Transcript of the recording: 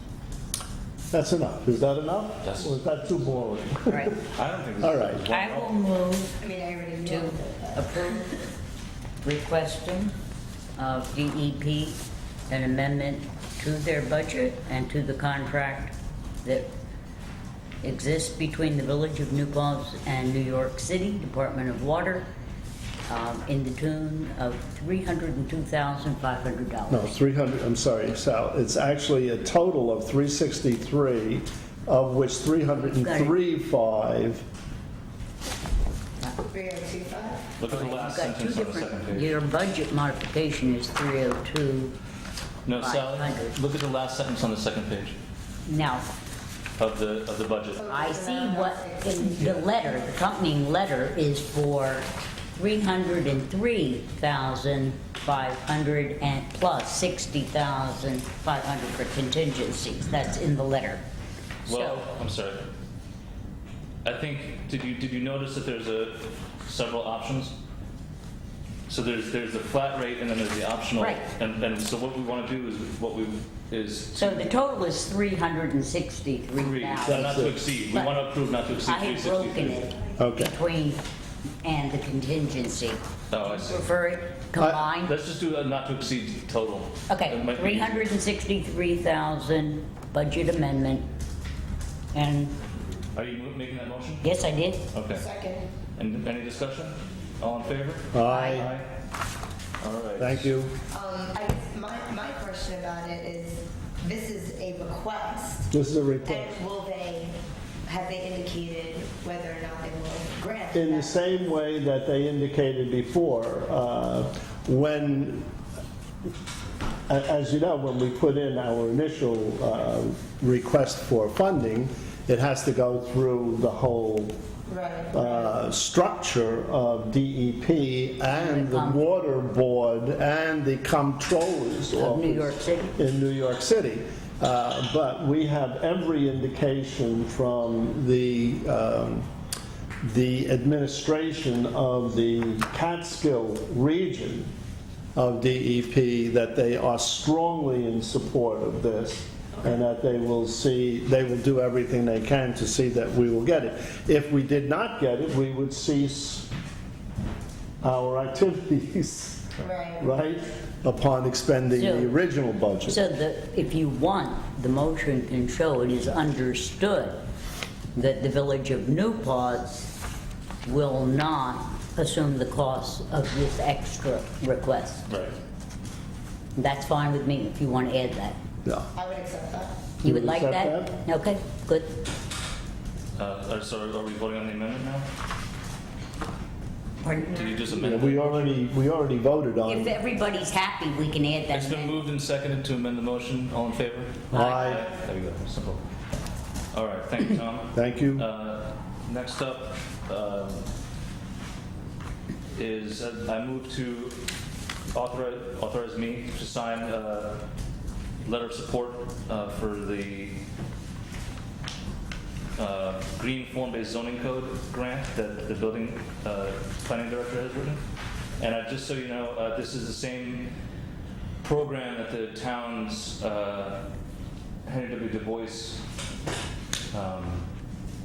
That's enough. Is that enough? Yes. Or is that too boring? Right. I don't think. All right. I will move I mean, I already to knew. approve requesting of DEP an amendment to their budget and to the contract that exists between the Village of New Paltz and New York City Department of Water um, in the tune of $302,500. No, 300, I'm sorry, Sal, it's actually a total of 363, of which 303.5 Three oh two five. Look at the last You've got two sentence on the different- second page. Your budget modification is 302. No, Sally, 500. look at the last sentence on the second page Now, of the, of the budget. I see what, in the letter, the accompanying letter is for 303,500 and plus 60,500 for contingencies. That's in the letter. Well, So, I'm sorry. I think, did you, did you notice that there's a, several options? So there's, there's the flat rate and then there's the optional. Right. And, and so what we want to do is, what we, is so the total is three, not 363,000. to exceed. We want to approve not to exceed I have 363. broken it Okay. between, and the contingency. Oh, I see. Refer it combined? Let's just do a not to exceed total. Okay, That might be- 363,000 budget amendment. And, Are you mo- making that motion? yes, I did. Okay. Second. And any discussion? All in favor? Aye. All right. Thank you. Um, I, my, my question about it is, this is a request, This is a report. and will they, have they indicated whether or not they will grant? In the that? same way that they indicated before, uh, when, a- as you know, when we put in our initial uh, request for funding, it has to go through the whole Right. uh, structure of DEP and the Com- Water Board and the Comptroller's Of New Office York City. in New York City. Uh, But we have every indication from the, um, the administration of the Catskill region of DEP that they are strongly in support of this and that they will see, they will do everything they can to see that we will get it. If we did not get it, we would cease our activities, Right. right, upon expending the So- original budget. So the, if you want, the motion can show it is understood that the Village of New Paltz will not assume the cost of this extra request. Right. That's fine with me if you want to add that. Yeah. I would accept that. You You would like accept that? Okay, good. Uh, uh, so are we voting on the amendment now? Pardon? Did you just Yeah, amend We it? already, we already voted on If it. everybody's happy, we can add that. It's been moved and seconded to amend the motion. All in favor? Aye. There you go. Simple. All right. Thank you, Tom. Thank you. Uh, Next up um, is, uh, I move to authorize, authorize me to sign a letter of support uh, for the uh, Green Form-Based Zoning Code grant that the building uh, planning director has written. And uh, just so you know, uh, this is the same program that the town's uh, Henry W. Du Bois, um,